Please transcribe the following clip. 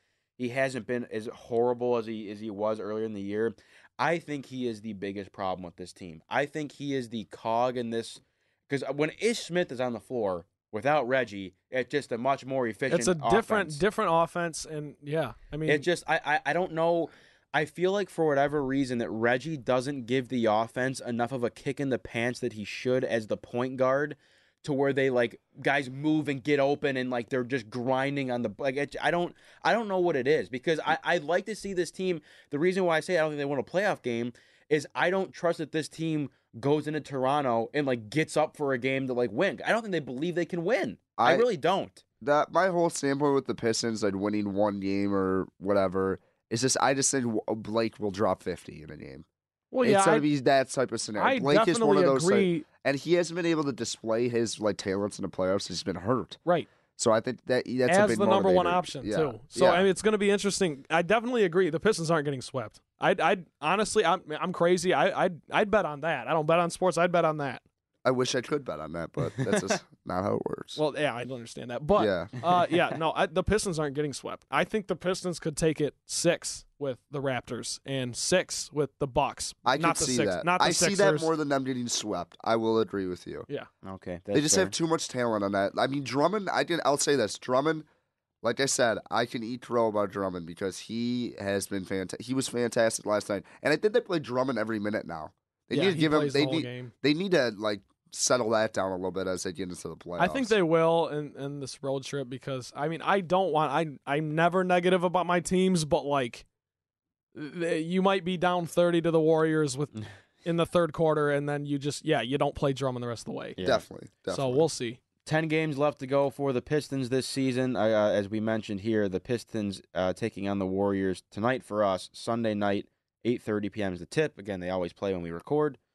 he hasn't been as horrible as he as he was earlier in the year. I think he is the biggest problem with this team. I think he is the cog in this because when Ish Smith is on the floor without Reggie, it's just a much more efficient. it's a different offense. different offense, and yeah, I mean, It just I, I I don't know. I feel like for whatever reason that Reggie doesn't give the offense enough of a kick in the pants that he should as the point guard to where they like guys move and get open and like they're just grinding on the like it, I don't I don't know what it is because I I'd like to see this team the reason why I say I don't think they won a playoff game is I don't trust that this team goes into Toronto and like gets up for a game to like win. I don't think they believe they can win. I I- really don't. that my whole standpoint with the Pistons, like winning one game or whatever, is just I just think w- uh, Blake will drop fifty in a game. well, yeah, it's gonna I, be that type of scenario. I Blake is one definitely of those, type- agree. and he hasn't been able to display his like talents in the playoffs. He's been hurt, Right. so I think that that's a as big the number one motivator. option Yeah. too. So Yeah. I mean, it's going to be interesting. I definitely agree. The Pistons aren't getting swept. I I honestly, I'm I'm crazy. I I I'd bet on that. I don't bet on sports. I'd bet on that. I wish I could bet on that, but that's just not how it works. Well, yeah, I don't understand that, but yeah, uh, yeah, no, I, the Pistons aren't getting swept. I think the Pistons could take it six with the Raptors and six with the Bucks. I not can the see six, that. Not the I Sixers. see that more than them getting swept. I will agree with you. Okay. they just have too much talent on that. I mean, Drummond. I did. I'll say this, Drummond. Like I said, I can eat crow about Drummond because he has been fantastic. He was fantastic last night, and I think they play Drummond every minute now. They yeah, need to he give him. plays They the whole need. game. They need to like settle that down a little bit as they get into the playoffs. I think they will in, in this road trip because I mean I don't want I I'm never negative about my teams but like th- you might be down 30 to the Warriors with in the third quarter and then you just yeah you don't play Drummond the rest of the way. definitely. So definitely. we'll see. 10 games left to go for the Pistons this season. Uh, uh, as we mentioned here, the Pistons uh, taking on the Warriors tonight for us, Sunday night, 8.30 p.m. is the tip. Again, they always play when we record.